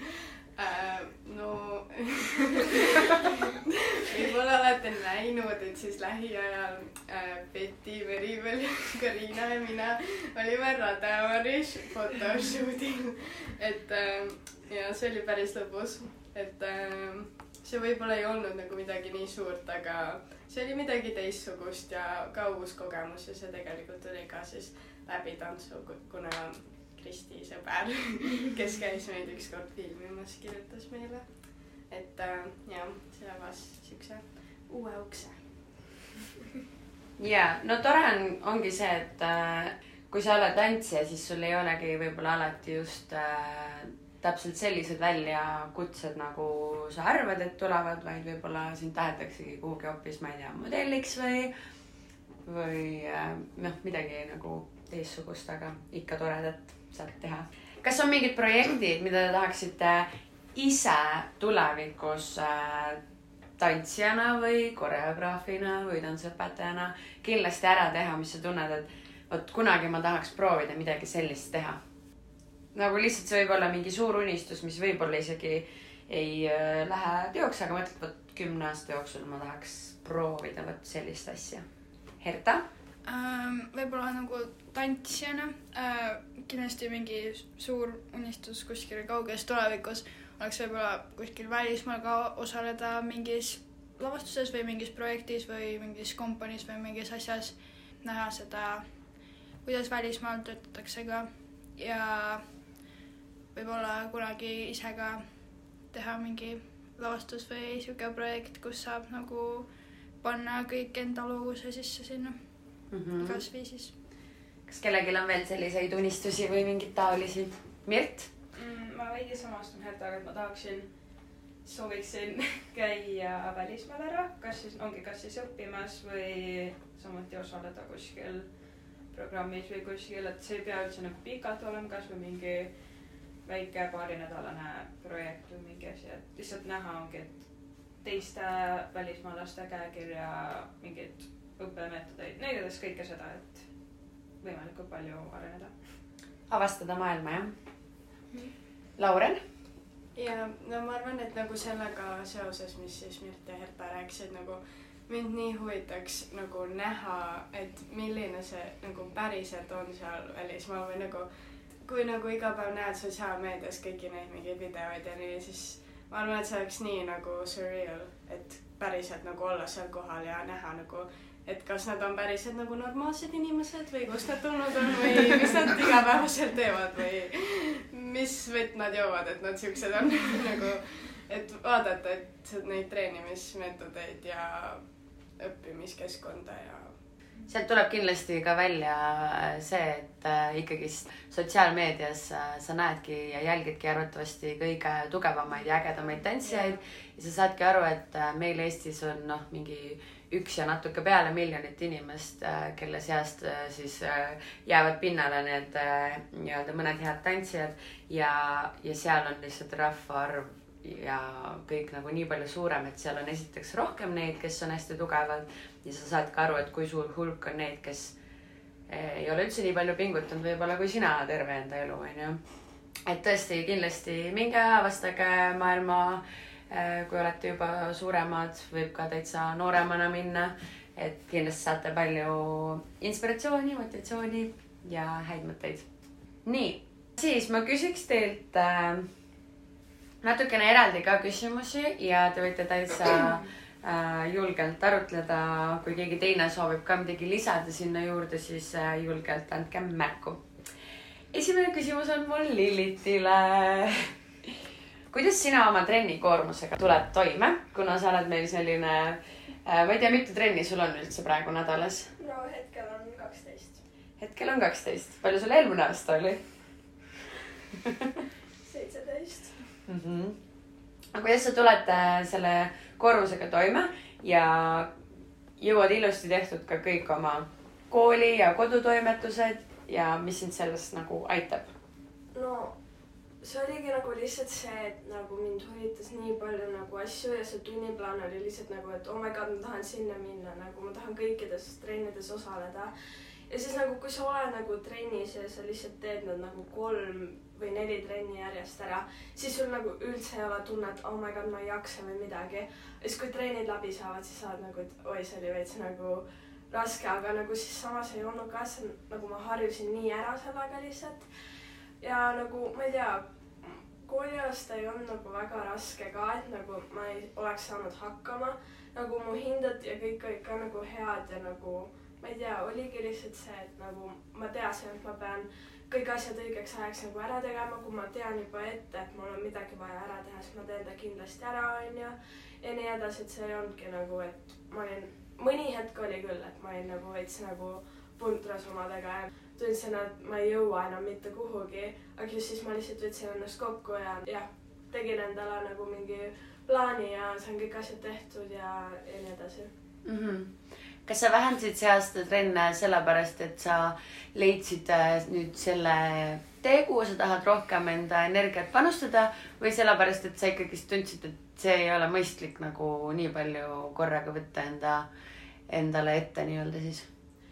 äh,. no võib-olla olete näinud, et siis lähiajal äh, Betty Merivõl, Karina ja mina olime Radamaris photoshoot'il. et äh, ja see oli päris lõbus, et äh, see võib-olla ei olnud nagu midagi nii suurt, aga see oli midagi teistsugust ja ka uus kogemus ja see tegelikult tuli ka siis läbi tantsu, kuna Kristi sõber, kes käis meid ükskord filmimas, kirjutas meile, et äh, jah, see avas siukse uue ukse. ja no tore on, ongi see, et äh, kui sa oled tantsija, siis sul ei olegi võib-olla alati just äh, täpselt sellised väljakutsed, nagu sa arvad, et tulevad, vaid võib-olla sind tahetaksegi kuhugi hoopis, ma ei tea, modelliks või, või äh, noh, midagi nagu teistsugust, aga ikka toredat saad teha. kas on mingid projektid, mida te tahaksite ise tulevikus äh, tantsijana või koreograafina või tantsuõpetajana kindlasti ära teha, mis sa tunned, et vot kunagi ma tahaks proovida midagi sellist teha. nagu lihtsalt see võib olla mingi suur unistus, mis võib-olla isegi ei äh, lähe teoks, aga mõtled, vot kümne aasta jooksul ma tahaks proovida vot sellist asja. Herta? Ähm, võib-olla nagu tantsijana äh, kindlasti mingi suur unistus kuskil kauges tulevikus oleks võib-olla kuskil välismaal ka osaleda mingis lavastuses või mingis projektis või mingis kompaniis või mingis asjas, näha seda, kuidas välismaal töötatakse ka. Ja võib-olla kunagi ise ka teha mingi lavastus või sihuke projekt, kus saab nagu panna kõik enda loovuse sisse sinna Mhm. kasvõi siis kas kellelgi on veel selliseid unistusi või mingeid taolisi? Mirt? mm,. ma veidi samastun Hertaga, et ma tahaksin, sooviksin käia välismaal ära, kas siis ongi, kas siis õppimas või samuti osaleda kuskil programmis või kuskil, et see ei pea üldse nagu pikalt olema, kasvõi mingi väike paarinädalane projekt või mingi asi, et lihtsalt näha ongi, et teiste välismaalaste käekirja mingeid õppemeetodeid, no igatahes kõike seda, et võimalikult palju areneda. avastada maailma, jah? Lauren? ja no ma arvan, et nagu sellega seoses, mis siis Mirt ja Herta rääkisid, nagu mind nii huvitaks nagu näha, et milline see nagu päriselt on seal välismaal või nagu kui nagu iga päev näed sotsiaalmeedias kõiki neid mingeid videoid ja nii, siis ma arvan, et see oleks nii nagu surreal, et päriselt nagu olla seal kohal ja näha nagu, et kas nad on päriselt nagu normaalsed inimesed või kust nad tulnud on või mis nad igapäevaselt teevad või mis vett nad joovad, et nad siuksed on nagu, et vaadata, et neid treenimismeetodeid ja õppimiskeskkonda ja sealt tuleb kindlasti ka välja see, et äh, ikkagist sotsiaalmeedias äh, sa näedki ja jälgidki arvatavasti kõige tugevamaid ja ägedamaid tantsijaid ja sa saadki aru, et äh, meil Eestis on noh, mingi üks ja natuke peale miljonit inimest, kelle seast äh, siis äh, jäävad pinnale need äh, nii-öelda mõned head tantsijad ja, ja seal on lihtsalt rahvaarv ja kõik nagu nii palju suurem, et seal on esiteks rohkem neid, kes on hästi tugevad ja sa saad ka aru, et kui suur hulk on neid, kes ei ole üldse nii palju pingutanud võib-olla kui sina terve enda elu, onju. et tõesti kindlasti minge avastage maailma. Kui olete juba suuremad, võib ka täitsa nooremana minna, et kindlasti saate palju inspiratsiooni, motivatsiooni ja häid mõtteid. nii, siis ma küsiks teilt äh, natukene eraldi ka küsimusi ja te võite täitsa äh, julgelt arutleda, kui keegi teine soovib ka midagi lisada sinna juurde, siis äh, julgelt andke märku. esimene küsimus on mul Lillitile. Kuidas sina oma trennikoormusega tuled toime, kuna sa oled meil selline äh,, ma ei tea, mitu trenni sul on üldse praegu nädalas? no hetkel on kaksteist, hetkel on kaksteist, palju sul eelmine aasta oli seitseteist. mm? -hmm. aga kuidas sa tuled äh, selle koormusega toime ja jõuad ilusti tehtud ka kõik oma kooli ja kodutoimetused ja mis sind sellest nagu aitab? no see oligi nagu lihtsalt see, et nagu mind huvitas nii palju nagu asju ja see tunniplaan oli lihtsalt nagu, et oh my god, ma tahan sinna minna, nagu ma tahan kõikides trennides osaleda. ja siis nagu, kui sa oled nagu trennis ja sa lihtsalt teed nad nagu kolm või neli trenni järjest ära, siis sul nagu üldse ei ole tunnet, oh my god, ma ei jaksa või midagi. ja siis, kui trennid läbi saavad, siis sa oled nagu, et oi, see oli veits nagu raske, aga nagu siis samas ei olnud ka, see nagu ma harjusin nii ära sellega lihtsalt. Ja nagu ma ei tea, kooliaasta ei olnud nagu väga raske ka, et nagu ma ei oleks saanud hakkama. nagu mu hinded ja kõik olid ka nagu head ja nagu ma ei tea, oligi lihtsalt see, et nagu ma teadsin, et ma pean kõik asjad õigeks ajaks nagu ära tegema, kui ma tean juba ette, et mul on midagi vaja ära teha, siis ma teen ta kindlasti ära, onju. ja nii edasi, et see ei olnudki nagu, et ma olin, mõni hetk oli küll, et ma olin nagu veits nagu puntras omadega ja tundsin, et ma ei jõua enam mitte kuhugi. aga siis ma lihtsalt võtsin ennast kokku ja jah, tegin endale nagu mingi plaani ja sain kõik asjad tehtud ja, ja nii edasi. mm. -hmm. kas sa vähendasid see aasta trenne sellepärast, et sa leidsid äh, nüüd selle kuhu sa tahad rohkem enda energiat panustada või sellepärast, et sa ikkagist tundsid, et see ei ole mõistlik nagu nii palju korraga võtta enda, endale ette nii-öelda siis?